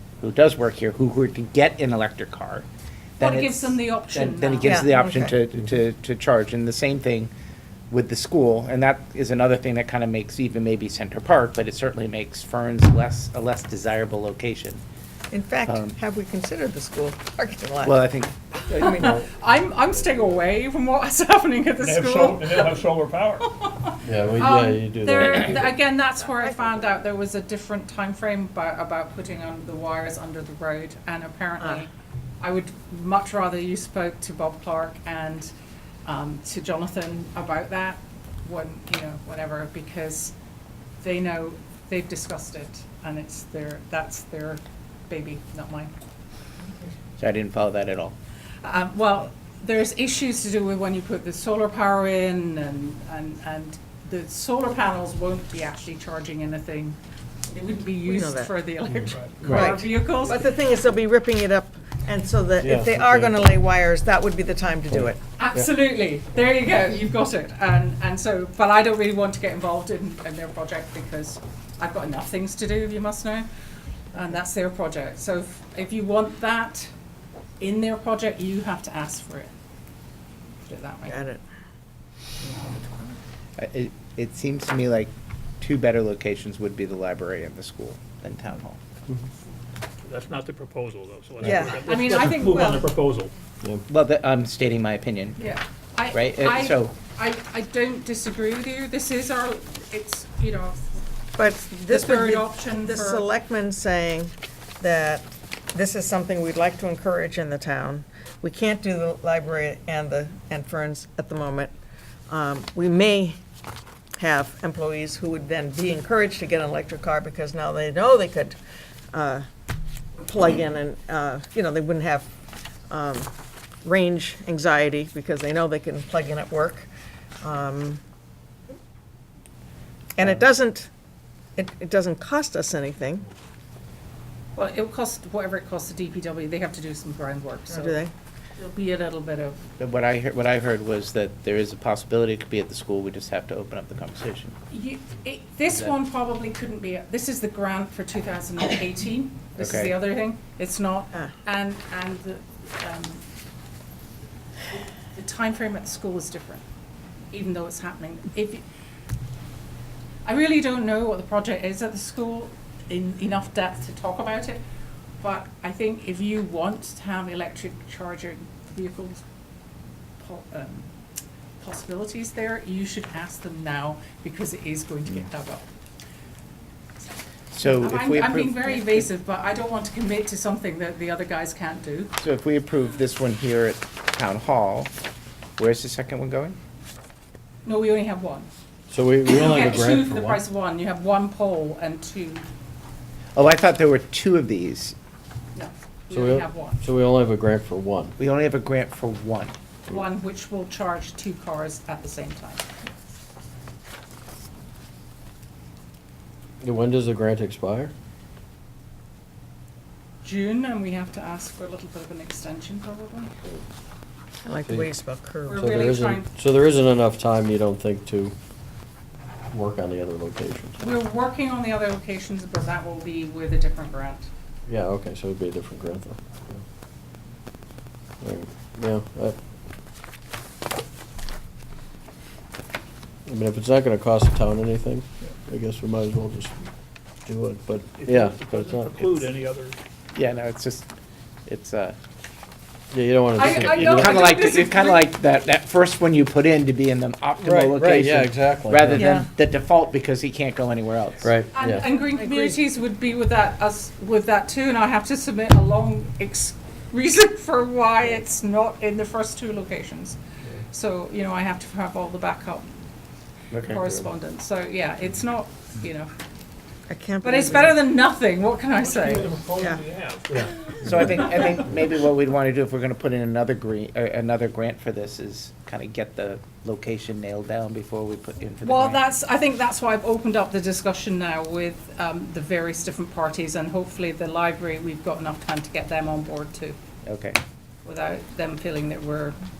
who does work here, who were to get an electric car. Well, then it gives it's- them the then- option Then it now. gives the Yeah, option to, okay. to, to charge. And the same thing with the school. And that is another thing that kind of makes even maybe Center Park, but it certainly makes Fern's less, a less desirable location. In fact, Um, have we considered the school parking lot? Well, I think, I mean, I'm, I'm staying away from what's happening at the They have school. sol- and they'll have solar power. Yeah, well, Um, yeah, you do there- that. th- Again, that's where I found out there was a different time frame about, about putting on the wires under the road, and apparently, I would much rather you spoke to Bob Clark and, um, to Jonathan about that, when, you know, whatever, because they know, they've discussed it, and it's their, that's their baby, not mine. so I didn't follow that at all. Um, well, there's issues to do with when you put the solar power in and, and, and the solar panels won't be actually charging anything. It wouldn't be know used that. for the electric car Right. vehicles. But the thing is, they'll be ripping it up, and so that if Yes, they are okay. gonna lay wires, that would be the time to do it. Absolutely. There you go. You've got it. And, and so, but I don't really want to get involved in, in their project because I've got enough things to do, you must know. And that's their project. So if, if you want that in their project, you have to ask for it. Put it that way. Got it. I- It, it seems to me like two better locations would be the library and the school than town hall. That's not the proposal, though, so let's. Yeah. let's- I mean, let's I think, Move on well- the proposal. Well, that- I'm stating my opinion. Yeah, I, Right, uh, I, so- I, I don't disagree with you. This is our, it's, you know, But this would third be option The for- selectmen saying that this is something we'd like to encourage in the town. We can't do the library and the, and Ferns at the moment. Um, We may have employees who would then be encouraged to get an electric car because now they know they could uh, plug in and, uh, you know, they wouldn't have um, range anxiety because they know they can plug in at work. Um, And it doesn't, it, it doesn't cost us anything, well, it'll cost, whatever it costs the DPW, they have to do some groundwork, so. Oh, do they? There'll be a little bit of, But What I, hear- what I heard was that there is a possibility it could be at the school, we just have to open up the conversation. you, it, this one probably couldn't be, this is the grant for two thousand and eighteen. This is Okay. the other thing. It's not, Ah. and, and the, um, the timeframe at the school is different, even though it's happening. If, you- I really don't know what the project is at the school in enough depth to talk about it, but I think if you want to have electric charging vehicles po- um, possibilities there, you should ask them now because it is going to get dug up. So if I'm, we I'm being approve, very evasive, but I don't want to commit to something that the other guys can't do. so if we approve this one here at town hall, where's the second one going? No, we only have one. So we, we You only get have a two grant for for the one. price of one. You have one pole and two, Oh, I thought there were two of these. no, we So we, only o- have one. so we only have a grant for one. We only have a grant for one. One which will charge two cars at the same time. Yeah, When does the grant expire? June, and we have to ask for a little bit of an extension probably. I like the way you spell curve. We're So there really isn't- trying- So there isn't enough time, you don't think, to work on the other locations? We're working on the other locations, but that will be with a different grant. Yeah, okay, so it'd be a different grant though. Yeah, Yeah, I. I mean, if it's not gonna cost the town anything, I guess we might as well just do it, but, It yeah, but it's Doesn't not. preclude any other, Yeah, no, it's just, it's, uh, Yeah, you don't wanna. I- just- I you know- don't- kind don't of like, disagree. it's kind of like that, that first one you put in to be in the Right, optimal location. right, yeah, exactly, Rather yeah. Yeah. than the default because he can't go anywhere else. Right, And, yeah. and green agree. communities would be with that, us, with that too, and I have to submit a long ex- reason for why it's not in the first two locations. So, you know, I have to have all the backup correspondence, so, yeah, it's not, you know, I can't but it's believe better than nothing, what can I say? minimum pole Yeah. we have. So I think, I think maybe what we'd want to do if we're going to put in another green, uh, another grant for this is kind of get the location nailed down before we put in for the grant. Well, that's, I think that's why I've opened up the discussion now with, um, the various different parties, and hopefully the library, we've got enough time to get them on board too, Okay. without them feeling that we're